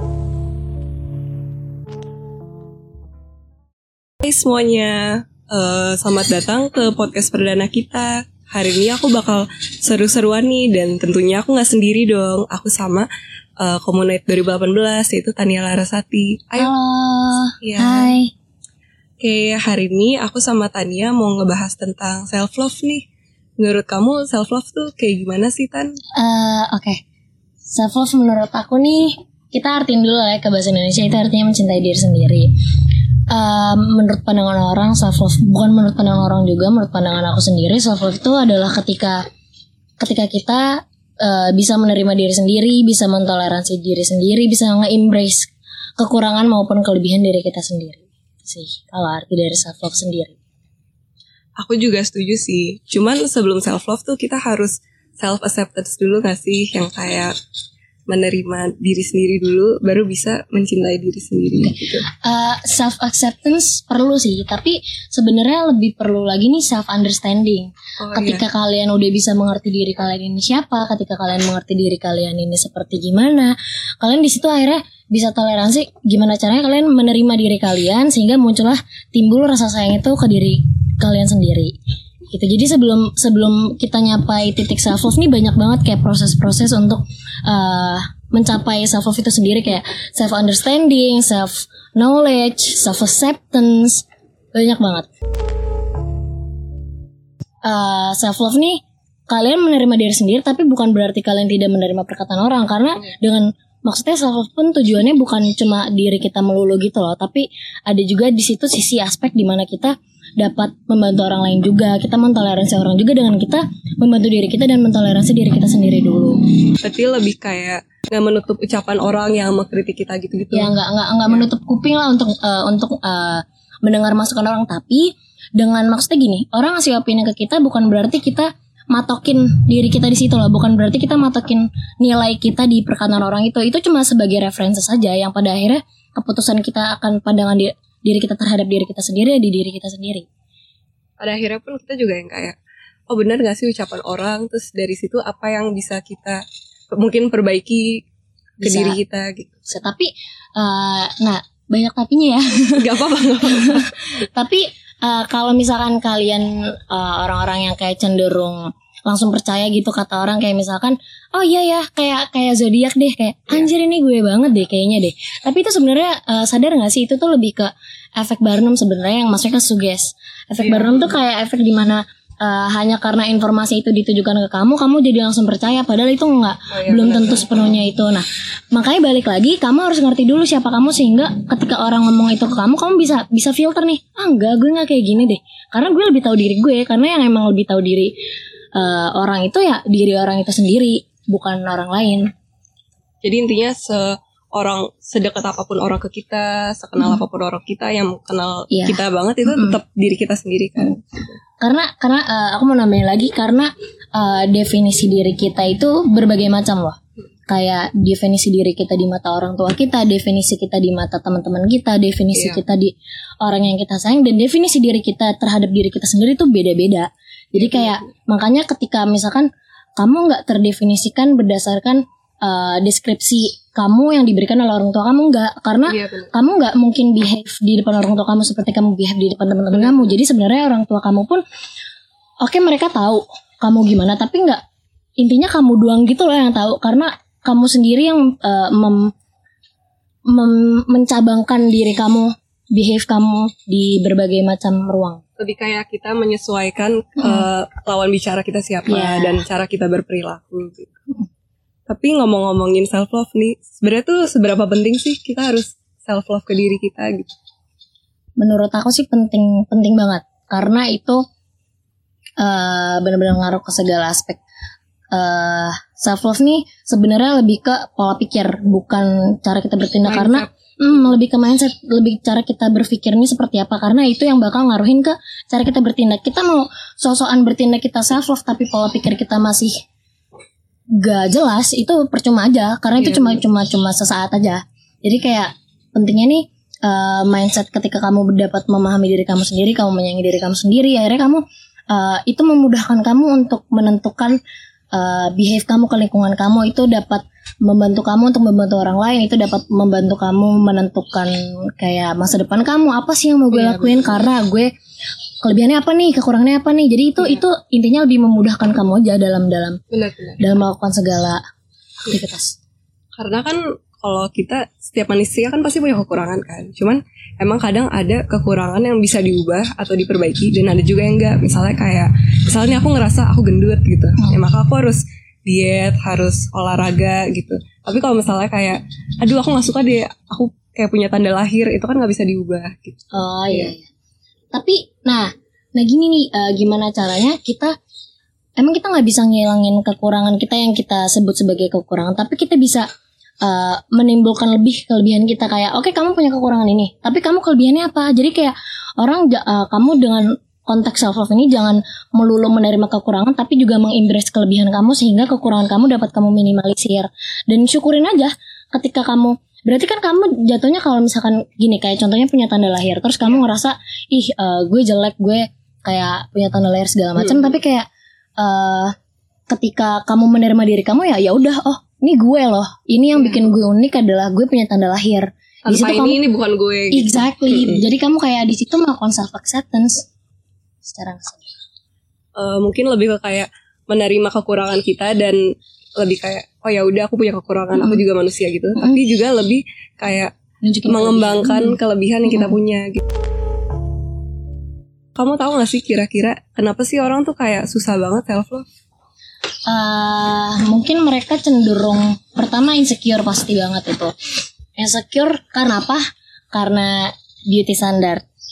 semuanya, Eh, selamat datang ke podcast perdana kita. Hari ini aku bakal seru-seruan nih dan tentunya aku nggak sendiri dong. Aku sama uh, Komunite 2018 yaitu Tania Larasati. Ayo. Halo. Iya. Hai. Oke, hari ini aku sama Tania mau ngebahas tentang self love nih. Menurut kamu self love tuh kayak gimana sih Tan? Eh, Oke. Self love menurut aku nih kita artiin dulu lah ya ke bahasa Indonesia itu artinya mencintai diri sendiri. Eh, menurut pandangan orang self love bukan menurut pandangan orang juga menurut pandangan aku sendiri self love itu adalah ketika ketika kita eh, bisa menerima diri sendiri, bisa mentoleransi diri sendiri, bisa nge-embrace kekurangan maupun kelebihan diri kita sendiri. Sih, kalau arti dari self love sendiri. Aku juga setuju sih. Cuman sebelum self love tuh kita harus self acceptance dulu gak sih yang kayak menerima diri sendiri dulu baru bisa mencintai diri sendiri gitu. self acceptance perlu sih, tapi sebenarnya lebih perlu lagi nih self understanding. Oh, ketika kalian udah bisa mengerti diri kalian ini siapa, ketika kalian mengerti diri kalian ini seperti gimana, kalian di situ akhirnya bisa toleransi gimana caranya kalian menerima diri kalian sehingga muncullah timbul rasa sayang itu ke diri kalian sendiri. Gitu. Jadi sebelum sebelum kita nyapai titik self love nih banyak banget kayak proses-proses untuk uh, mencapai self love itu sendiri. Kayak self understanding, self knowledge, self acceptance banyak banget. Uh, self love nih kalian menerima diri sendiri tapi bukan berarti kalian tidak menerima perkataan orang. Karena dengan maksudnya self love pun tujuannya bukan cuma diri kita melulu gitu loh. Tapi ada juga di situ sisi aspek di mana kita dapat membantu orang lain juga. Kita mentoleransi orang juga dengan kita membantu diri kita dan mentoleransi diri kita sendiri dulu. Berarti lebih kayak nggak menutup ucapan orang yang mengkritik kita gitu-gitu. ya nggak nggak nggak menutup kuping lah untuk eh, untuk eh, mendengar masukan orang. Tapi dengan maksudnya gini orang ngasih opini ke kita bukan berarti kita matokin diri kita di situ loh. Bukan berarti kita matokin nilai kita di perkataan orang itu. Itu cuma sebagai referensi saja yang pada akhirnya keputusan kita akan pandangan di- diri kita terhadap diri kita sendiri di diri kita sendiri Pada akhirnya pun kita juga yang kayak oh benar nggak sih ucapan orang terus dari situ apa yang bisa kita mungkin perbaiki ke Bisa. diri kita gitu. Bisa, tapi eh, nah banyak tapinya ya Gak nggak apa-apa. Tapi uh, kalau misalkan kalian uh, orang-orang yang kayak cenderung langsung percaya gitu kata orang. Kayak misalkan oh iya ya kayak kayak zodiak deh kayak anjir ini gue banget deh kayaknya deh. Tapi itu sebenarnya uh, sadar nggak sih? Itu tuh lebih ke efek Barnum sebenarnya yang maksudnya ke suges. Efek Iya. Barnum tuh kayak efek di mana uh, hanya karena informasi itu ditujukan ke kamu kamu jadi langsung percaya padahal itu nggak Oh, iya, belum tentu sepenuhnya itu. Nah makanya balik lagi kamu harus ngerti dulu siapa kamu sehingga ketika orang ngomong itu ke kamu kamu bisa bisa filter nih ah enggak gue nggak kayak gini deh. Karena gue lebih tahu diri gue karena yang emang lebih tahu diri eh, orang itu ya diri orang itu sendiri bukan orang lain Jadi intinya seorang sedekat apa pun orang ke kita, sekenal apa pun orang kita yang kenal Iya. kita banget itu tetap diri kita sendiri kan. karena karena eh, aku mau nambahin lagi karena eh, definisi diri kita itu berbagai macam loh kayak definisi diri kita di mata orang tua kita definisi kita di mata teman-teman kita definisi Iya. kita di orang yang kita sayang dan definisi diri kita terhadap diri kita sendiri itu beda-beda jadi kayak makanya ketika misalkan kamu nggak terdefinisikan berdasarkan eh, deskripsi kamu yang diberikan oleh orang tua kamu nggak. Karena Iya kamu nggak mungkin behave di depan orang tua kamu seperti kamu behave di depan teman-teman kamu. Jadi sebenarnya orang tua kamu pun oke mereka tahu kamu gimana, tapi nggak intinya kamu doang gitu loh yang tahu. Karena kamu sendiri yang eh, mem- mem- mencabangkan diri kamu, behave kamu di berbagai macam ruang. Lebih kayak kita menyesuaikan eh, lawan bicara kita siapa Iya. dan cara kita berperilaku gitu. Tapi ngomong-ngomongin self love nih, sebenarnya tuh seberapa penting sih kita harus self love ke diri kita gitu. Menurut aku sih penting penting banget karena itu eh benar-benar ngaruh ke segala aspek. eh self love nih sebenarnya lebih ke pola pikir bukan cara kita bertindak karena Hmm, lebih ke mindset, lebih cara kita berpikir ini seperti apa karena itu yang bakal ngaruhin ke cara kita bertindak. Kita mau sosokan bertindak kita self love tapi pola pikir kita masih gak jelas itu percuma aja karena itu Iya, cuma cuma cuma sesaat aja. Jadi kayak pentingnya nih eh, mindset ketika kamu dapat memahami diri kamu sendiri, kamu menyayangi diri kamu sendiri, akhirnya kamu eh, itu memudahkan kamu untuk menentukan uh, behave kamu ke lingkungan kamu itu dapat membantu kamu untuk membantu orang lain itu dapat membantu kamu menentukan kayak masa depan kamu. Apa sih yang mau gue Iya, lakuin? betul. karena gue kelebihannya apa nih? Kekurangannya apa nih? Jadi itu Iya. itu intinya lebih memudahkan kamu aja dalam dalam benar-benar dalam melakukan segala aktivitas. Karena kan kalau kita setiap manusia kan pasti punya kekurangan kan. Cuman emang kadang ada kekurangan yang bisa diubah atau diperbaiki dan ada juga yang enggak. Misalnya kayak misalnya aku ngerasa aku gendut gitu. Hmm. ya maka aku harus diet harus olahraga gitu tapi kalau misalnya kayak aduh aku nggak suka deh aku kayak punya tanda lahir itu kan nggak bisa diubah gitu Oh iya. iya. Tapi nah, nah gini nih, eh, gimana caranya kita emang kita nggak bisa ngilangin kekurangan kita yang kita sebut sebagai kekurangan, tapi kita bisa eh, menimbulkan lebih kelebihan kita kayak, oke kamu punya kekurangan ini, tapi kamu kelebihannya apa? Jadi kayak orang eh, kamu dengan konteks self love ini jangan melulu menerima kekurangan tapi juga mengimbres kelebihan kamu sehingga kekurangan kamu dapat kamu minimalisir. Dan syukurin aja ketika kamu berarti kan kamu jatuhnya kalau misalkan gini kayak contohnya punya tanda lahir terus kamu ngerasa ih eh, gue jelek gue kayak punya tanda lahir segala macam. Hmm. tapi kayak eh ketika kamu menerima diri kamu ya ya udah oh ini gue loh. Ini yang bikin gue unik adalah gue punya tanda lahir. Di situ ini kamu ini bukan gue gitu. exactly. Mm-mm. jadi kamu kayak di situ melakukan self acceptance secara sadar. Eh, mungkin lebih ke kayak menerima kekurangan kita dan lebih kayak oh ya udah aku punya kekurangan aku juga manusia gitu Mm. tapi juga lebih kayak Nunjukin mengembangkan kelebihan. kelebihan yang kita punya gitu. Kamu tahu gak sih kira-kira kenapa sih orang tuh kayak susah banget self love? Eh, mungkin mereka cenderung pertama insecure pasti banget itu insecure karena apa karena beauty standard